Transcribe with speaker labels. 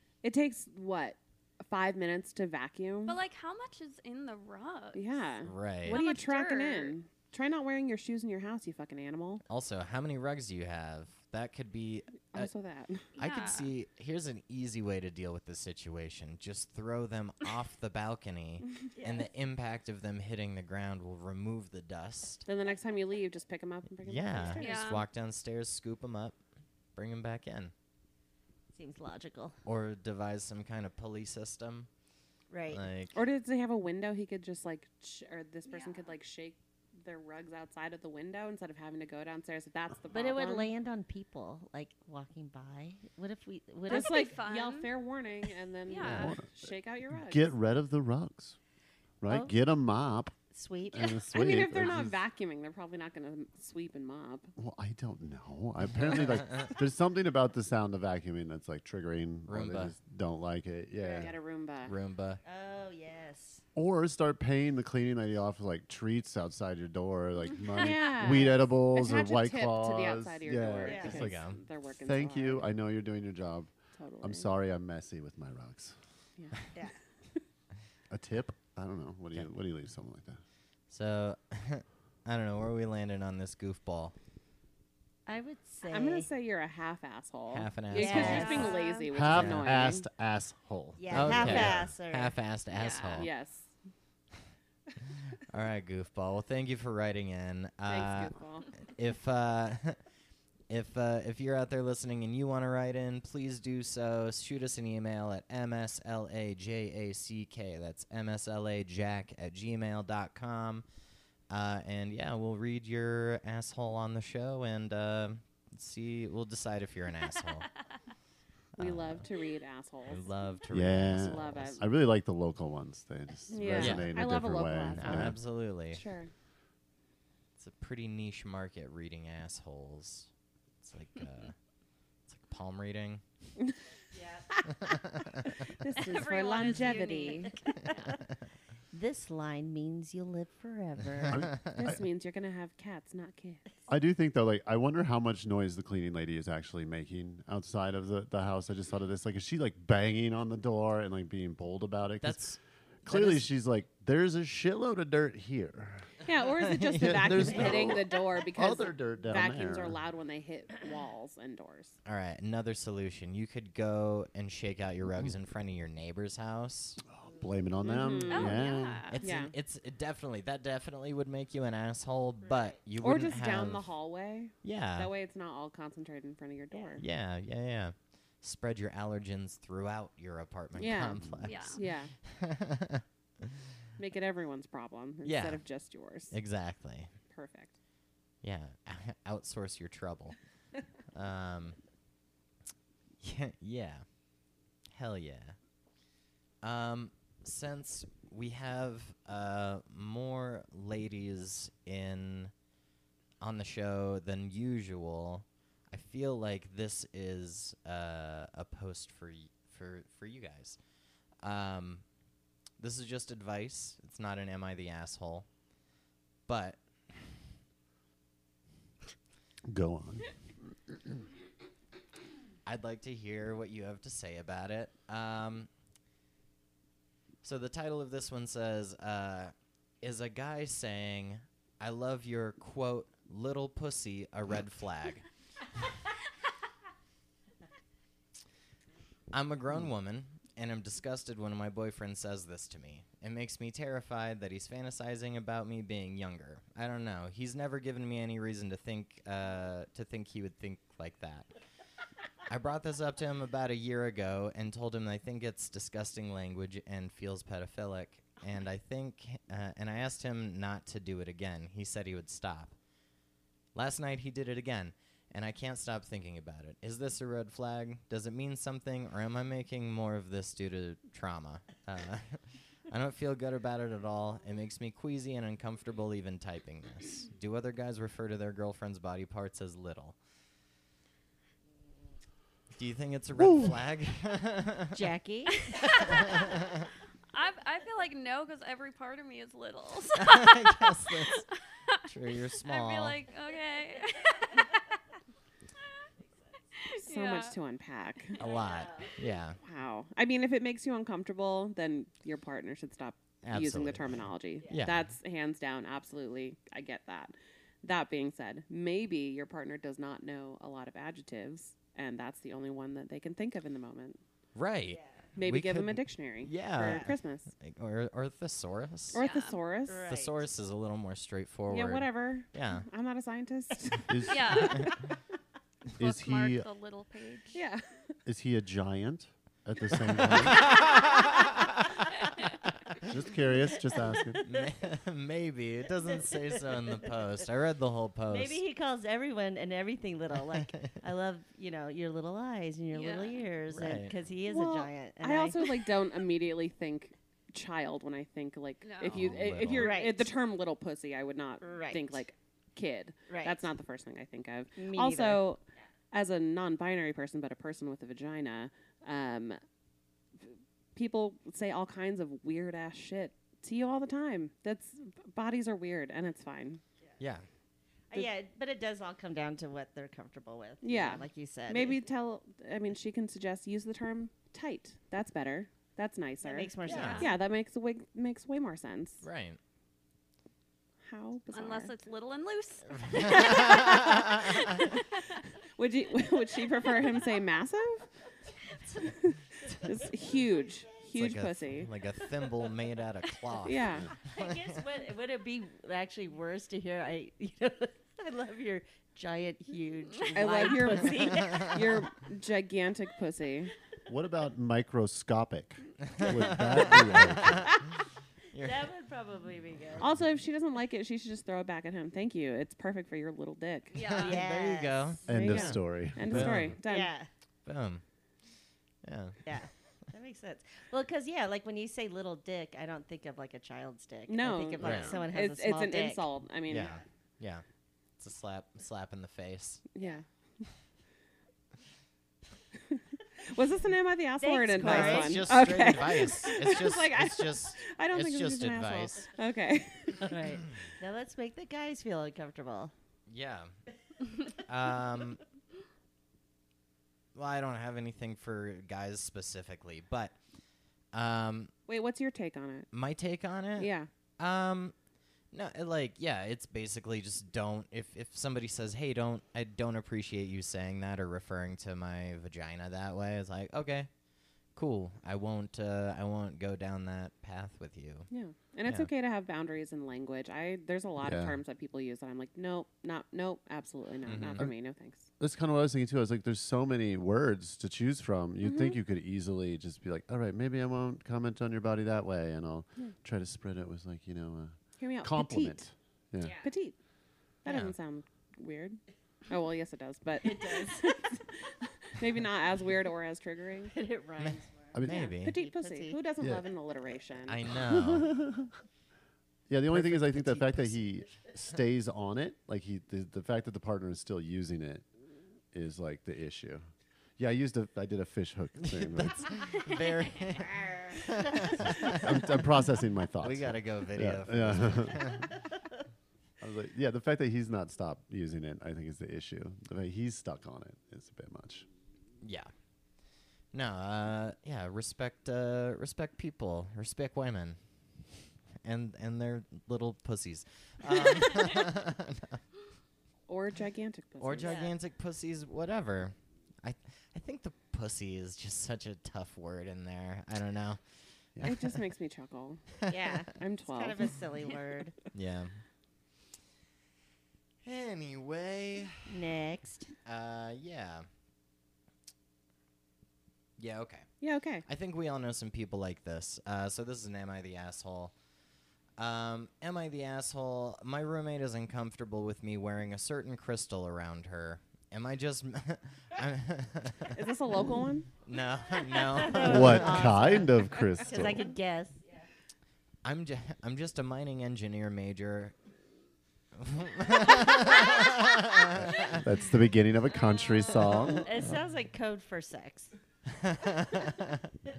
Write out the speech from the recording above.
Speaker 1: it takes what five minutes to vacuum.
Speaker 2: But like, how much is in the rug?
Speaker 1: yeah.
Speaker 3: right.
Speaker 1: What are
Speaker 2: How
Speaker 1: you
Speaker 2: much
Speaker 1: tracking
Speaker 2: dirt?
Speaker 1: in? Try not wearing your shoes in your house, you fucking animal.
Speaker 3: Also, how many rugs do you have? That could be. Uh,
Speaker 1: Also that.
Speaker 3: I could
Speaker 2: Yeah.
Speaker 3: see. Here's an easy way to deal with this situation: just throw them off the balcony, and the impact of them hitting the ground will remove the dust.
Speaker 1: Then the next time you leave, just pick them up and bring them
Speaker 3: Yeah,
Speaker 1: downstairs.
Speaker 3: just
Speaker 2: Yeah.
Speaker 3: walk downstairs, scoop them up, bring them back in,
Speaker 4: Seems logical.
Speaker 3: or devise some kind of police system.
Speaker 4: Right.
Speaker 3: Like,
Speaker 1: Or does he have a window he could just like, sh- or this person
Speaker 2: Yeah.
Speaker 1: could like shake their rugs outside of the window instead of having to go downstairs if that's the
Speaker 4: but
Speaker 1: problem.
Speaker 4: it would land on people like walking by. What if we? What
Speaker 2: That's
Speaker 4: if
Speaker 1: Just
Speaker 2: could be
Speaker 1: like yell
Speaker 2: fun.
Speaker 1: fair warning and then
Speaker 2: Yeah.
Speaker 1: uh, shake out your rugs.
Speaker 5: Get rid of the rugs, right?
Speaker 4: Oh.
Speaker 5: Get a mop
Speaker 4: sweep?
Speaker 5: and a
Speaker 1: I mean,
Speaker 5: sweep.
Speaker 1: if they're
Speaker 5: It's
Speaker 1: not
Speaker 5: just-
Speaker 1: vacuuming, they're probably not going to sweep and mop.
Speaker 5: Well, I don't know. Apparently, like there's something about the sound of vacuuming that's like triggering, or they
Speaker 3: Roomba.
Speaker 5: just don't like it. Yeah.
Speaker 1: Get a Roomba.
Speaker 3: Roomba.
Speaker 4: Oh yes.
Speaker 5: Or start paying the cleaning lady off with, like treats outside your door, like money,
Speaker 1: Yeah.
Speaker 5: weed edibles
Speaker 1: Attach
Speaker 5: or
Speaker 1: a
Speaker 5: white
Speaker 1: tip
Speaker 5: claws.
Speaker 1: to the outside of your
Speaker 5: yeah,
Speaker 1: door.
Speaker 4: Yeah.
Speaker 1: because
Speaker 5: Just like,
Speaker 3: Yeah.
Speaker 1: they're working. so
Speaker 5: thank you.
Speaker 1: hard.
Speaker 5: I know you're doing your job.
Speaker 1: Totally.
Speaker 5: I'm sorry, I'm messy with my rugs.
Speaker 4: Yeah.
Speaker 5: A tip? I don't know. What do you What do you leave someone like that?
Speaker 3: So, I don't know where are we landing on this goofball.
Speaker 4: I would say.
Speaker 1: I'm gonna say you're a half asshole.
Speaker 3: Half an
Speaker 1: Because you're just being
Speaker 4: asshole.
Speaker 1: lazy, which
Speaker 5: Half
Speaker 1: is annoying.
Speaker 5: assed asshole.
Speaker 4: Yeah.
Speaker 3: Okay.
Speaker 4: Half-ass or
Speaker 3: Half-assed asshole.
Speaker 1: Yes.
Speaker 3: All right, goofball. Well, thank you for writing in. Uh,
Speaker 1: Thanks, goofball.
Speaker 3: if uh, if uh, if you're out there listening and you want to write in, please do so. Shoot us an email at mslajack. That's mslajack at gmail.com. Uh, and yeah, we'll read your asshole on the show and uh, see. We'll decide if you're an asshole.
Speaker 5: uh,
Speaker 1: We love to read assholes.
Speaker 3: We love to read
Speaker 5: Yeah.
Speaker 1: Love it.
Speaker 5: I really like the local ones. They just
Speaker 1: Yeah.
Speaker 3: Yeah.
Speaker 5: resonate in
Speaker 1: I
Speaker 5: a
Speaker 1: love a
Speaker 5: different
Speaker 1: local
Speaker 5: way.
Speaker 1: asshole.
Speaker 3: No,
Speaker 1: Yeah.
Speaker 3: absolutely.
Speaker 1: Sure.
Speaker 3: It's a pretty niche market reading assholes. It's like uh, it's like palm reading.
Speaker 1: This is for
Speaker 2: Everyone is
Speaker 1: longevity.
Speaker 4: This line means you'll live forever.
Speaker 1: this means you're gonna have cats, not kids.
Speaker 5: I do think though, like, I wonder how much noise the cleaning lady is actually making outside of the, the house. I just thought of this. Like, is she like banging on the door and like being bold about it? 'Cause
Speaker 3: That's
Speaker 5: clearly
Speaker 3: is-
Speaker 5: she's like, there's a shitload of dirt here.
Speaker 1: Yeah, or is it just the
Speaker 5: Yeah,
Speaker 1: vacuum
Speaker 5: there's
Speaker 1: hitting
Speaker 5: no
Speaker 1: the door because
Speaker 5: other dirt down
Speaker 1: vacuums
Speaker 5: there.
Speaker 1: are loud when they hit walls and doors?
Speaker 3: all right. Another solution. You could go and shake out your rugs in front of your neighbor's house.
Speaker 5: Oh, blame it on them.
Speaker 1: Mhm.
Speaker 2: Oh,
Speaker 5: yeah.
Speaker 2: yeah.
Speaker 3: It's
Speaker 1: Yeah.
Speaker 3: an- it's it definitely that definitely would make you an asshole, but you
Speaker 1: Or
Speaker 3: wouldn't
Speaker 1: just down the
Speaker 3: have-
Speaker 1: hallway.
Speaker 3: Yeah.
Speaker 1: That way it's not all concentrated in front of your door.
Speaker 3: Yeah. Yeah. Yeah. Spread your allergens throughout your apartment
Speaker 1: Yeah.
Speaker 3: complex.
Speaker 2: Yeah.
Speaker 1: Yeah. Make it everyone's problem instead
Speaker 3: Yeah.
Speaker 1: of just yours.
Speaker 3: exactly.
Speaker 1: Perfect.
Speaker 3: Yeah, outsource your trouble. um, yeah, yeah, hell yeah. Um, since we have uh, more ladies in on the show than usual, I feel like this is uh, a post for y- for for you guys. Um, this is just advice. It's not an "Am I the asshole?" But
Speaker 5: Go on.
Speaker 3: I'd like to hear what you have to say about it. Um, so the title of this one says, uh, "Is a guy saying I love your quote little pussy a red flag?" I'm a grown woman, and I'm disgusted when my boyfriend says this to me. It makes me terrified that he's fantasizing about me being younger. I don't know. He's never given me any reason to think uh, to think he would think like that. I brought this up to him about a year ago and told him I think it's disgusting language and feels pedophilic. And I think, uh, and I asked him not to do it again. He said he would stop. Last night he did it again, and I can't stop thinking about it. Is this a red flag? Does it mean something, or am I making more of this due to trauma? Uh, I don't feel good about it at all. It makes me queasy and uncomfortable even typing this. Do other guys refer to their girlfriend's body parts as little? Do you think it's a red flag?
Speaker 4: Jackie.
Speaker 2: I, I feel like no, because every part of me is little. So
Speaker 3: I guess that's true. You're small.
Speaker 2: I'd be like, okay.
Speaker 1: So much to unpack.
Speaker 3: a lot. Yeah.
Speaker 1: Oh, Wow. I mean, if it makes you uncomfortable, then your partner should stop using
Speaker 3: Absolutely.
Speaker 1: the terminology.
Speaker 3: Yeah.
Speaker 1: That's hands down, absolutely. I get that. That being said, maybe your partner does not know a lot of adjectives, and that's the only one that they can think of in the moment.
Speaker 3: Right.
Speaker 1: Maybe
Speaker 3: We
Speaker 1: give them a
Speaker 3: could-
Speaker 1: dictionary
Speaker 3: Yeah.
Speaker 1: for Christmas
Speaker 3: Like, or or thesaurus.
Speaker 1: or a
Speaker 2: Yeah.
Speaker 1: thesaurus.
Speaker 4: Right.
Speaker 3: Thesaurus is a little more straightforward.
Speaker 1: Yeah, whatever.
Speaker 3: Yeah.
Speaker 1: I'm not a scientist.
Speaker 5: Is,
Speaker 2: Yeah.
Speaker 5: is
Speaker 2: Bookmark
Speaker 5: he
Speaker 2: the little page?
Speaker 1: yeah.
Speaker 5: is he a giant at the same time? just curious, just asking.
Speaker 3: Maybe it doesn't say so in the post. I read the whole post.
Speaker 4: Maybe he calls everyone and everything little. Like I love you know your little eyes and your little
Speaker 2: Yeah.
Speaker 4: ears,
Speaker 3: Right.
Speaker 4: because he is
Speaker 1: Well,
Speaker 4: a giant. And
Speaker 1: I also like don't immediately think child when I think like if you
Speaker 3: No.
Speaker 1: if
Speaker 3: Oh, Little.
Speaker 1: you're
Speaker 4: Right.
Speaker 1: if the term little pussy I would not
Speaker 4: Right.
Speaker 1: think like kid.
Speaker 4: Right.
Speaker 1: That's not the first thing I think of.
Speaker 4: Me
Speaker 1: also, as a non-binary person but a person with a vagina, um, p- people say all kinds of weird ass shit to you all the time. That's bodies are weird and it's fine.
Speaker 3: yeah.
Speaker 4: Uh, yeah, but it does all come down to what they're comfortable with. you
Speaker 1: Yeah.
Speaker 4: know, like you said,
Speaker 1: Maybe
Speaker 4: it,
Speaker 1: tell I mean she can suggest use the term tight. That's better. That's nicer.
Speaker 4: that makes more
Speaker 3: Yeah.
Speaker 4: sense.
Speaker 1: yeah, that makes way, makes way more sense.
Speaker 3: Right.
Speaker 1: How bizarre.
Speaker 2: Unless it's little and loose.
Speaker 1: Would you would she prefer him say massive? it's huge, huge
Speaker 3: it's like
Speaker 1: pussy.
Speaker 3: A, like a thimble made out of cloth.
Speaker 1: yeah,
Speaker 4: I guess what would it be actually worse to hear? I you know, I love your giant, huge.
Speaker 1: I love
Speaker 4: wide
Speaker 1: your
Speaker 4: pussy.
Speaker 1: your gigantic pussy.
Speaker 5: What about microscopic? Would that
Speaker 3: You're-
Speaker 4: that would probably be good.
Speaker 1: Also, if she doesn't like it, she should just throw it back at him. Thank you. It's perfect for your little dick.
Speaker 2: Yeah.
Speaker 3: There you go.
Speaker 5: be like, end of
Speaker 1: Yeah.
Speaker 5: story?
Speaker 1: End of
Speaker 3: Yeah.
Speaker 1: story. Done.
Speaker 4: Yeah.
Speaker 3: Boom. Yeah.
Speaker 4: Yeah. That makes sense. Well, because yeah, like when you say little dick, I don't think of like a child's dick.
Speaker 1: No,
Speaker 4: I think of like
Speaker 3: Right.
Speaker 4: someone has
Speaker 1: It's
Speaker 4: a
Speaker 1: it's
Speaker 4: small
Speaker 1: an
Speaker 4: dick.
Speaker 1: insult. I mean,
Speaker 3: Yeah.
Speaker 1: yeah.
Speaker 3: Yeah. It's a slap slap in the face.
Speaker 1: Was this an am I the asshole or an
Speaker 4: Thanks,
Speaker 1: advice
Speaker 4: Corey.
Speaker 1: one?
Speaker 3: it's just
Speaker 1: okay.
Speaker 3: straight advice. It's just
Speaker 1: like, I
Speaker 3: it's just
Speaker 1: I don't
Speaker 3: it's
Speaker 1: think I'm
Speaker 3: just
Speaker 1: just an
Speaker 3: advice.
Speaker 1: asshole. Okay.
Speaker 4: right. Now let's make the guys feel uncomfortable.
Speaker 3: Yeah. um Well, I don't have anything for guys specifically, but um
Speaker 1: Wait, what's your take on it?
Speaker 3: my take on it
Speaker 1: Yeah.
Speaker 3: Um, no, uh, like yeah, it's basically just don't. If if somebody says, "Hey, don't," I don't appreciate you saying that or referring to my vagina that way. It's like, okay, cool. I won't. Uh, I won't go down that path with you.
Speaker 1: Yeah. And it's
Speaker 3: Yeah.
Speaker 1: okay to have boundaries in language. I there's a lot
Speaker 5: Yeah.
Speaker 1: of terms that people use that I'm like, nope, not nope, absolutely not. Not for me. No thanks.
Speaker 5: That's kind of what I was thinking too. I was like, there's so many words to choose from. You'd think
Speaker 3: Mm-hmm.
Speaker 5: you could easily just be like, all right, maybe I won't comment on your body that way, and I'll try to spread it with like, you know,
Speaker 1: Hear me
Speaker 5: a
Speaker 1: out.
Speaker 5: compliment. Yeah.
Speaker 1: Petite. Petite. That
Speaker 3: Yeah.
Speaker 1: doesn't sound weird. Oh well yes it does, but it does. Maybe not as weird or as triggering.
Speaker 4: it rhymes.
Speaker 5: I mean,
Speaker 3: Maybe.
Speaker 1: Petite pussy.
Speaker 4: Petite.
Speaker 1: Who doesn't
Speaker 5: Yeah.
Speaker 1: love an alliteration?
Speaker 3: I know.
Speaker 5: Yeah, the only thing is, I think
Speaker 3: Perfect
Speaker 5: the
Speaker 3: petite
Speaker 5: fact that
Speaker 3: pussy.
Speaker 5: he stays on it, like he, the, the fact that the partner is still using it, is like the issue. Yeah, I used a, I did a fish hook thing. but
Speaker 3: Very.
Speaker 5: I'm, I'm processing my thoughts.
Speaker 3: we gotta go
Speaker 5: Yeah,
Speaker 3: video.
Speaker 5: yeah. I was like, yeah, the fact that he's not stopped using it, I think, is the issue. The fact he's stuck on it is a bit much.
Speaker 3: Yeah. No. Uh. Yeah. Respect. Uh. Respect people. Respect women. And and their little pussies. Um,
Speaker 1: or gigantic pussy.
Speaker 3: or gigantic pussies, whatever. I I think the pussy is just such a tough word in there. I don't know.
Speaker 1: it just makes me chuckle.
Speaker 4: yeah.
Speaker 1: I'm
Speaker 4: It's kind
Speaker 1: twelve.
Speaker 4: of a silly word.
Speaker 3: Yeah. Anyway,
Speaker 4: Next.
Speaker 3: uh, yeah. Yeah, okay.
Speaker 1: yeah, okay.
Speaker 3: I think we all know some people like this. Uh, so this is an Am I the Asshole? Um, am I the asshole? My roommate is uncomfortable with me wearing a certain crystal around her. Am I just. I'm-
Speaker 1: Is this a local one?
Speaker 3: no, no.
Speaker 5: What
Speaker 4: Awesome.
Speaker 5: kind of
Speaker 4: Because
Speaker 5: crystal?
Speaker 4: I could guess.
Speaker 3: I'm just I'm just a mining engineer major.
Speaker 5: That's the beginning of a country song.
Speaker 4: It sounds like code for sex.